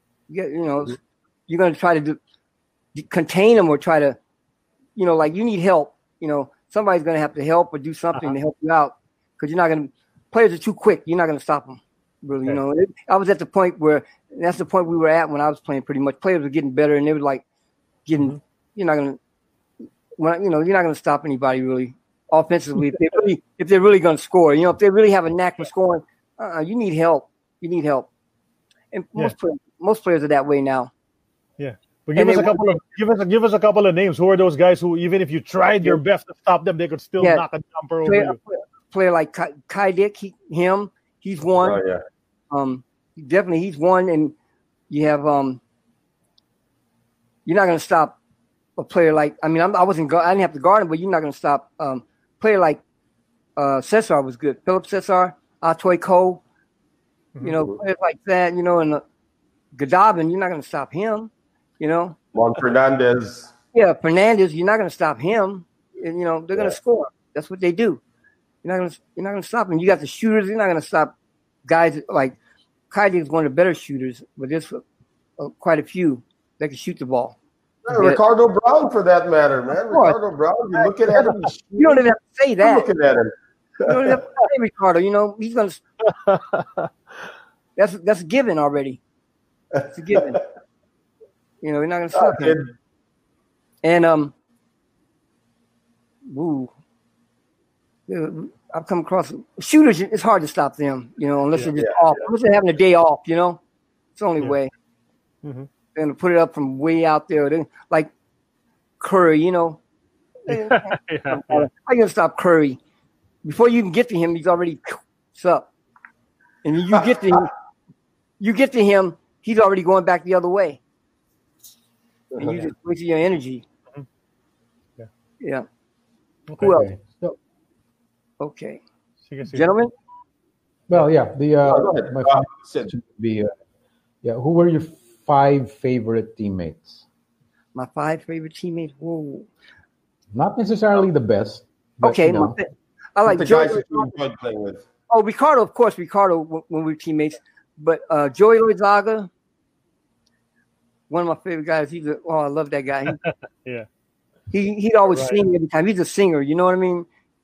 You, got, you know, you're going to try to do, contain them or try to, you know, like you need help. You know, somebody's going to have to help or do something uh-huh. to help you out because you're not going to. Players are too quick. You're not going to stop them. Really, okay. you know. It, I was at the point where that's the point we were at when I was playing. Pretty much, players were getting better, and they were like getting. Mm-hmm. You're not going to. When you know, you're not going to stop anybody really offensively if they really if they're really going to score. You know, if they really have a knack for scoring, uh, you need help. You need help, and most yeah. players, most players are that way now. Yeah, but give and us a couple of give us give us a couple of names. Who are those guys who even if you tried your best to stop them, they could still yeah. knock a jumper player, over you? Player like Kai, Caidic, he, him, he's one. Oh, yeah. Um, definitely he's one, and you have um, you're not going to stop a player like I mean I'm, I wasn't I didn't have to guard him, but you're not going to stop um player like uh, Cezar was good. Philip Cezar, Atoy Co, mm-hmm. you know, players like that, you know, and uh, Guidaben, you're not going to stop him, you know. Juan Fernandez. Yeah, Fernandez, you're not going to stop him. And, you know, they're yeah. going to score. That's what they do. You're not going to you're not going to stop them. You got the shooters. You're not going to stop guys like Kylie is one of the better shooters, but there's uh, quite a few that can shoot the ball. Yeah, Ricardo Brown, for that matter, man. Ricardo Brown, you look at him. You don't even have to say that. looking at him. you don't even have to say Ricardo. You know he's gonna. that's that's a given already. It's a given. you know, we're not gonna stop him. And um, ooh, I've come across shooters. It's hard to stop them. You know, unless yeah, they're just yeah, off. Yeah. Unless they're having a day off. You know, it's the only way. Mm-hmm. They're put it up from way out there. They're, like Curry, you know. yeah, yeah. How you gonna stop Curry? Before you even get to him, he's already up. And you get to him, you get to him, he's already going back the other way. And you just wasting your energy. Mm-hmm. Yeah. Yeah. Okay. Who else? So, okay. Gentlemen? Well, yeah. The uh, oh, my uh, be uh, yeah. Who were your five favorite teammates? My five favorite teammates. Whoa. Not necessarily the best. okay, you know. I like the Joey, guys that you enjoyed playing with. Oh, Ricardo, of course, Ricardo when we were teammates. But uh, Joey Loyzaga, one of my favorite guys. He's a, oh, I love that guy. yeah. He he'd always right. sing every time. He's a singer, you know what I mean?